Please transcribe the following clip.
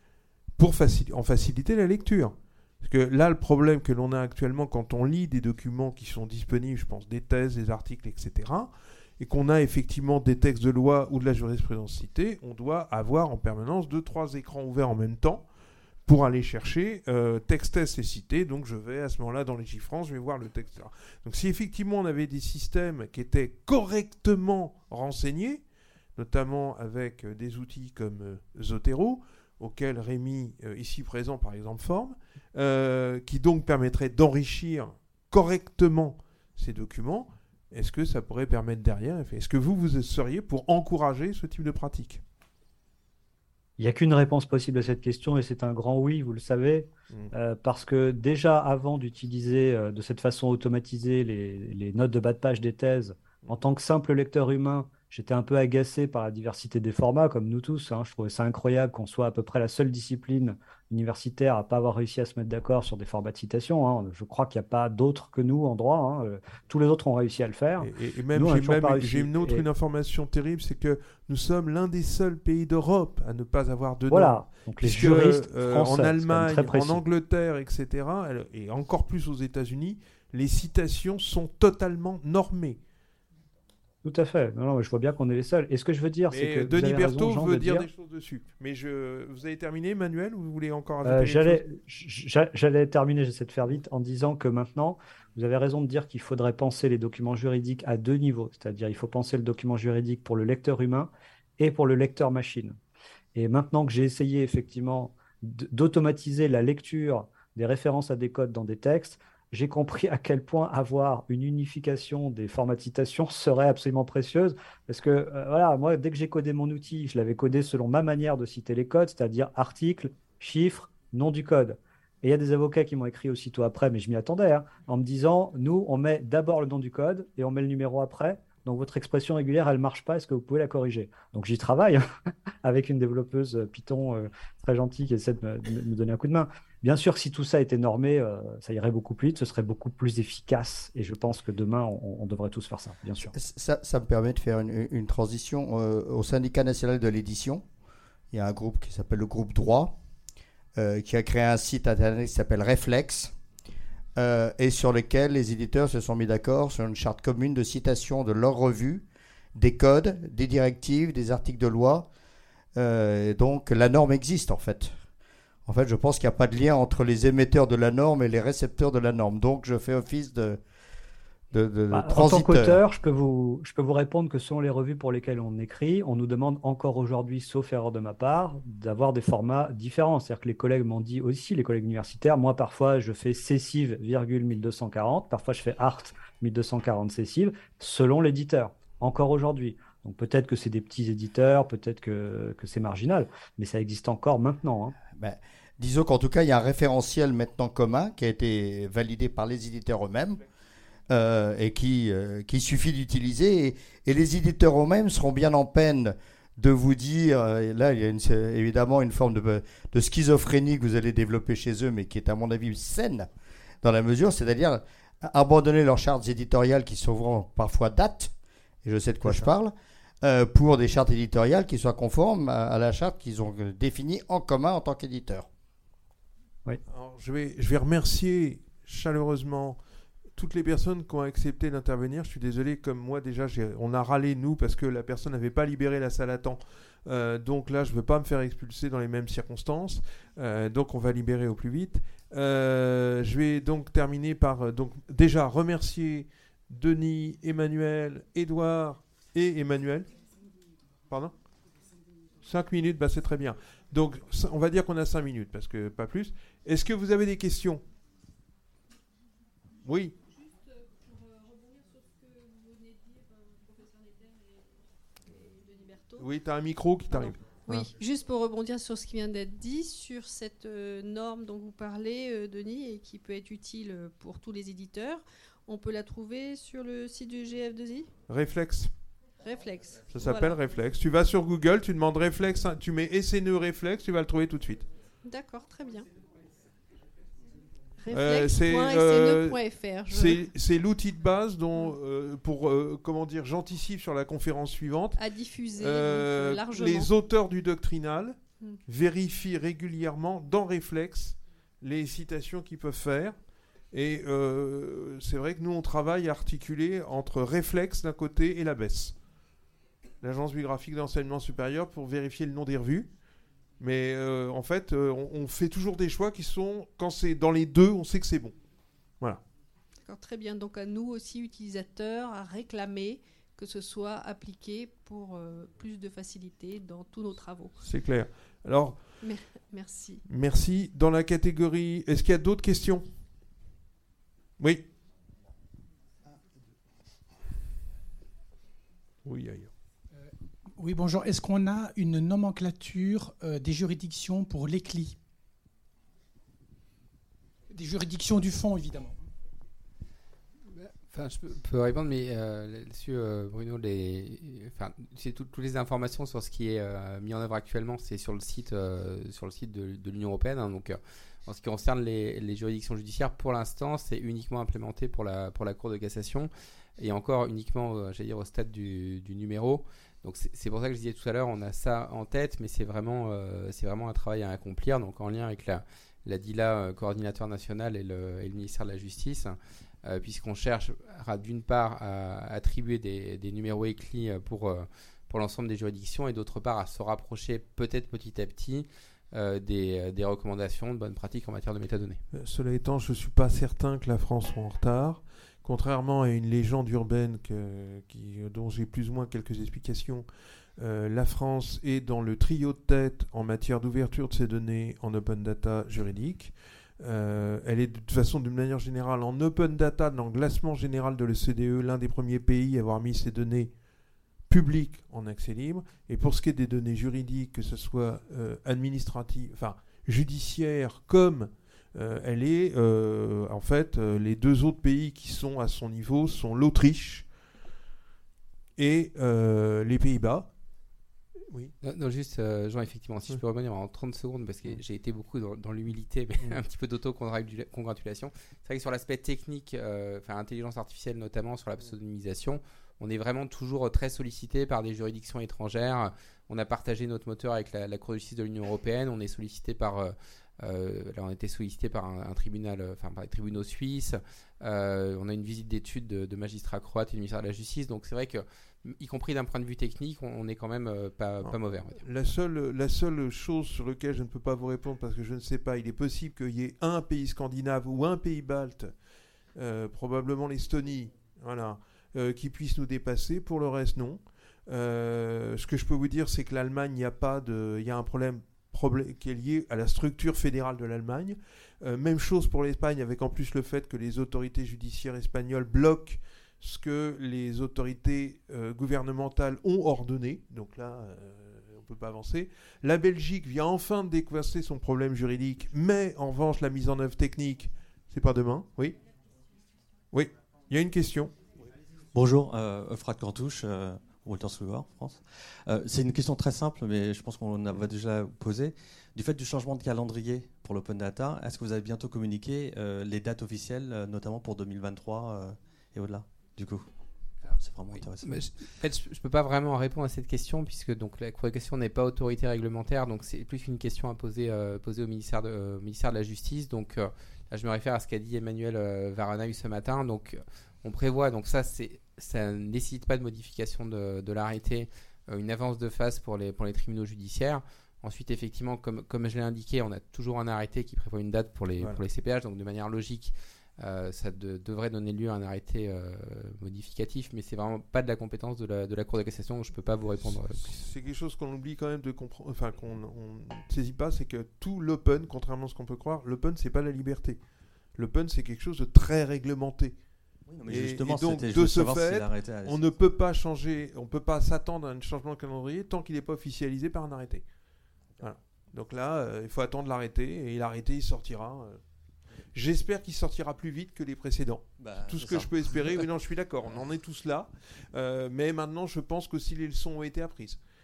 pour en faciliter la lecture. Parce que là, le problème que l'on a actuellement quand on lit des documents qui sont disponibles, je pense des thèses, des articles, etc., et qu'on a effectivement des textes de loi ou de la jurisprudence citée, on doit avoir en permanence deux, trois écrans ouverts en même temps pour aller chercher euh, texte est cité, donc je vais à ce moment-là dans les chiffres, je vais voir le texte. Donc si effectivement on avait des systèmes qui étaient correctement renseignés, notamment avec euh, des outils comme euh, Zotero, auquel Rémi, ici présent par exemple, forme, qui donc permettrait d'enrichir correctement ces documents, est-ce que ça pourrait permettre derrière, est-ce que vous, vous seriez pour encourager ce type de pratique? Il n'y a qu'une réponse possible à cette question et c'est un grand oui, vous le savez, mm. euh, parce que déjà avant d'utiliser euh, de cette façon automatisée les, les, notes de bas de page des thèses, en tant que simple lecteur humain, j'étais un peu agacé par la diversité des formats, comme nous tous. Hein. Je trouvais ça incroyable qu'on soit à peu près la seule discipline universitaire à pas avoir réussi à se mettre d'accord sur des formats de citation. Hein. Je crois qu'il n'y a pas d'autres que nous en droit. Hein. Euh, tous les autres ont réussi à le faire. Et, même, j'ai une autre une information terrible, c'est que nous sommes l'un des seuls pays d'Europe à ne pas avoir de voilà. Donc les juristes euh, en Allemagne, en Angleterre, etc., et encore plus aux États-Unis, les citations sont totalement normées. Tout à fait. Non, non, je vois bien qu'on est les seuls. Et ce que je veux dire, c'est que. Denis Berthaud veut dire, des choses dessus. Mais je... vous avez terminé, Manuel, ou vous voulez encore euh, J'allais j'allais terminer, j'essaie de faire vite, en disant que maintenant, vous avez raison de dire qu'il faudrait penser les documents juridiques à deux niveaux. C'est-à-dire, il faut penser le document juridique pour le lecteur humain et pour le lecteur machine. Et maintenant que j'ai essayé effectivement d'automatiser la lecture des références à des codes dans des textes, j'ai compris à quel point avoir une unification des formats de citation serait absolument précieuse. Parce que, euh, voilà, moi, dès que j'ai codé mon outil, je l'avais codé selon ma manière de citer les codes, c'est-à-dire article, chiffre, nom du code. Et il y a des avocats qui m'ont écrit aussitôt après, mais je m'y attendais, hein, en me disant, nous, on met d'abord le nom du code et on met le numéro après. Donc votre expression régulière, elle ne marche pas, est-ce que vous pouvez la corriger? Donc j'y travaille hein, avec une développeuse euh, Python euh, très gentille qui essaie de me, donner un coup de main. Bien sûr, si tout ça était normé, euh, ça irait beaucoup plus vite, ce serait beaucoup plus efficace. Et je pense que demain, on, devrait tous faire ça, bien sûr. Ça, me permet de faire une, transition. au syndicat national de l'édition, il y a un groupe qui s'appelle le groupe Droit, qui a créé un site internet qui s'appelle Reflex euh, et sur lesquels les éditeurs se sont mis d'accord sur une charte commune de citation de leur revue, des codes, des directives, des articles de loi. Euh, donc la norme existe en fait. En fait, je pense qu'il n'y a pas de lien entre les émetteurs de la norme et les récepteurs de la norme. Donc je fais office de, bah, en tant qu'auteur, je, peux vous, je peux vous répondre que selon les revues pour lesquelles on écrit, on nous demande encore aujourd'hui, sauf erreur de ma part, d'avoir des formats différents. C'est-à-dire que les collègues m'ont dit aussi, les collègues universitaires, moi parfois je fais cessive, virgule 1240, parfois je fais art 1240 cessive, selon l'éditeur, encore aujourd'hui. Donc peut-être que c'est des petits éditeurs, peut-être que, que c'est marginal, mais ça existe encore maintenant. Hein. Ben, disons qu'en tout cas, il y a un référentiel maintenant commun qui a été validé par les éditeurs eux-mêmes euh, et qui, euh, qui suffit d'utiliser. Et, les éditeurs eux-mêmes seront bien en peine de vous dire, euh, là, il y a une- évidemment une forme de, de schizophrénie que vous allez développer chez eux, mais qui est à mon avis saine dans la mesure, c'est-à-dire abandonner leurs chartes éditoriales qui souvent parfois datent, et je sais de quoi je parle, euh, pour des chartes éditoriales qui soient conformes à, à la charte qu'ils ont euh, définie en commun en tant qu'éditeur. Alors, je, vais, je vais remercier chaleureusement toutes les personnes qui ont accepté d'intervenir. Je suis désolé, comme moi déjà, on a râlé nous parce que la personne n'avait pas libéré la salle à temps. Euh, donc là, je ne veux pas me faire expulser dans les mêmes circonstances. Euh, donc on va libérer au plus vite. Euh, je vais donc terminer par donc déjà remercier Denis, Emmanuel, Édouard et Emmanuel. Pardon? 5 minutes, bah c'est très bien. Donc on va dire qu'on a 5 minutes parce que pas plus. Est-ce que vous avez des questions? Oui. Oui, tu as un micro qui t'arrive. Oui, Voilà. juste pour rebondir sur ce qui vient d'être dit, sur cette euh, norme dont vous parlez, euh, Denis, et qui peut être utile euh, pour tous les éditeurs, on peut la trouver sur le site du GF2I Réflexe. Réflexe. Ça s'appelle Voilà. Réflexe. Tu vas sur Google, tu demandes Réflexe, hein, tu mets SNE Réflexe, tu vas le trouver tout de suite. D'accord, très bien. Euh, c'est, euh, je- C'est l'outil de base dont, euh, pour, euh, comment dire, j'anticipe sur la conférence suivante. À diffuser largement. les auteurs du doctrinal Mm. vérifient régulièrement dans Réflexe les citations qu'ils peuvent faire. Et c'est vrai que nous, on travaille à articuler entre Réflexe d'un côté et la baisse. L'agence biographique d'enseignement supérieur pour vérifier le nom des revues. Mais euh, en fait, euh, on, on fait toujours des choix qui sont, quand c'est dans les deux, on sait que c'est bon. Voilà. D'accord, très bien. Donc à nous aussi, utilisateurs, à réclamer que ce soit appliqué pour euh, plus de facilité dans tous nos travaux. C'est clair. Alors, Mer- Merci. Merci. Dans la catégorie, est-ce qu'il y a d'autres questions? Oui. Oui, ailleurs. Oui, bonjour. Est-ce qu'on a une nomenclature euh, des juridictions pour l'ECLI Des juridictions du fond, évidemment. Enfin, je peux, répondre, mais euh, euh, Bruno, les, toutes les informations sur ce qui est euh, mis en œuvre actuellement, c'est sur le site, sur le site de, l'Union européenne. hein. donc, en ce qui concerne les, juridictions judiciaires, pour l'instant, c'est uniquement implémenté pour la, Cour de cassation et encore uniquement, j'allais dire, au stade du numéro. Donc, c'est pour ça que je disais tout à l'heure, on a ça en tête, mais c'est vraiment, euh, vraiment un travail à accomplir. Donc, en lien avec la, la DILA, euh, coordinateur national, et le, et le ministère de la Justice euh, puisqu'on cherchera d'une part à attribuer des, numéros éclis euh, pour, l'ensemble des juridictions et d'autre part à se rapprocher peut-être petit à petit des, des recommandations de bonnes pratiques en matière de métadonnées. Cela étant, je ne suis pas certain que la France soit en retard. Contrairement à une légende urbaine dont j'ai plus ou moins quelques explications, euh, la France est dans le trio de tête en matière d'ouverture de ses données en open data juridique. Euh, elle est de toute façon, d'une manière générale, en open data, dans le classement général de l'OCDE, l'un des premiers pays à avoir mis ses données publiques en accès libre. Et pour ce qui est des données juridiques, que ce soit euh, administratives, enfin judiciaires, comme elle est, euh, en fait, euh, les deux autres pays qui sont à son niveau sont l'Autriche et euh, les Pays-Bas. Oui. Non, non, juste, euh, Jean, effectivement, si je peux revenir en 30 secondes, parce que j'ai été beaucoup dans, dans l'humilité, mais un petit peu d'auto-congratulation. C'est vrai que sur l'aspect technique, euh, enfin intelligence artificielle notamment, sur la pseudonymisation, on est vraiment toujours euh, très sollicité par des juridictions étrangères. On a partagé notre moteur avec la, la Cour de justice de l'Union européenne. On est sollicité par, euh, euh, là, on a été sollicité par un, un tribunal, euh, enfin par les tribunaux suisses. Euh, on a une visite d'études de, de magistrats croates et du ministère de la Justice. Donc c'est vrai que, y compris d'un point de vue technique, on, est quand même euh, pas, pas mauvais. La seule, la seule chose sur laquelle je ne peux pas vous répondre parce que je ne sais pas, il est possible qu'il y ait un pays scandinave ou un pays balte, euh, probablement l'Estonie, voilà, euh, qui puisse nous dépasser. Pour le reste, non. Euh, ce que je peux vous dire, c'est que l'Allemagne, il y a pas de, il y a un problème, qui est lié à la structure fédérale de l'Allemagne. Euh, même chose pour l'Espagne, avec en plus le fait que les autorités judiciaires espagnoles bloquent ce que les autorités euh, gouvernementales ont ordonné. Donc là, euh, on ne peut pas avancer. La Belgique vient enfin de décoincer son problème juridique, mais en revanche, la mise en œuvre technique, c'est pas demain. Oui Oui, il y a une question. Bonjour, Euphrate Cantouche. Walter France. Euh, c'est une question très simple, mais je pense qu'on avait déjà posé. Du fait du changement de calendrier pour l'open data, est-ce que vous avez bientôt communiqué euh, les dates officielles, euh, notamment pour 2023 et au-delà, du coup? C'est vraiment intéressant. je, en fait, je ne peux pas vraiment répondre à cette question puisque donc la question n'est pas autorité réglementaire, donc c'est plus une question à poser, poser au, ministère de, ministère de la Justice. Donc là, je me réfère à ce qu'a dit Emmanuel Varanaï ce matin. Donc on prévoit, donc ça ça ne nécessite pas de modification de, l'arrêté, euh, une avance de phase pour les, pour les tribunaux judiciaires. Ensuite, effectivement, comme, comme je l'ai indiqué, on a toujours un arrêté qui prévoit une date pour les, pour les CPH, donc de manière logique, euh, ça devrait donner lieu à un arrêté euh, modificatif, mais c'est vraiment pas de la compétence de la, de la Cour de cassation, donc je peux pas vous répondre. C'est quelque chose qu'on oublie quand même de comprendre, enfin qu'on ne saisit pas, c'est que tout l'open, contrairement à ce qu'on peut croire, l'open c'est pas la liberté. L'open c'est quelque chose de très réglementé mais et, justement, donc, de ce fait, on ne peut pas changer, on peut pas s'attendre à un changement de calendrier tant qu'il n'est pas officialisé par un arrêté. Voilà. Donc là, euh, il faut attendre l'arrêté, et l'arrêté, il sortira. Euh. J'espère qu'il sortira plus vite que les précédents. Bah, Tout ce que je peux espérer, oui, non, je suis d'accord, on en est tous là. Euh, mais maintenant, je pense que si les leçons ont été apprises.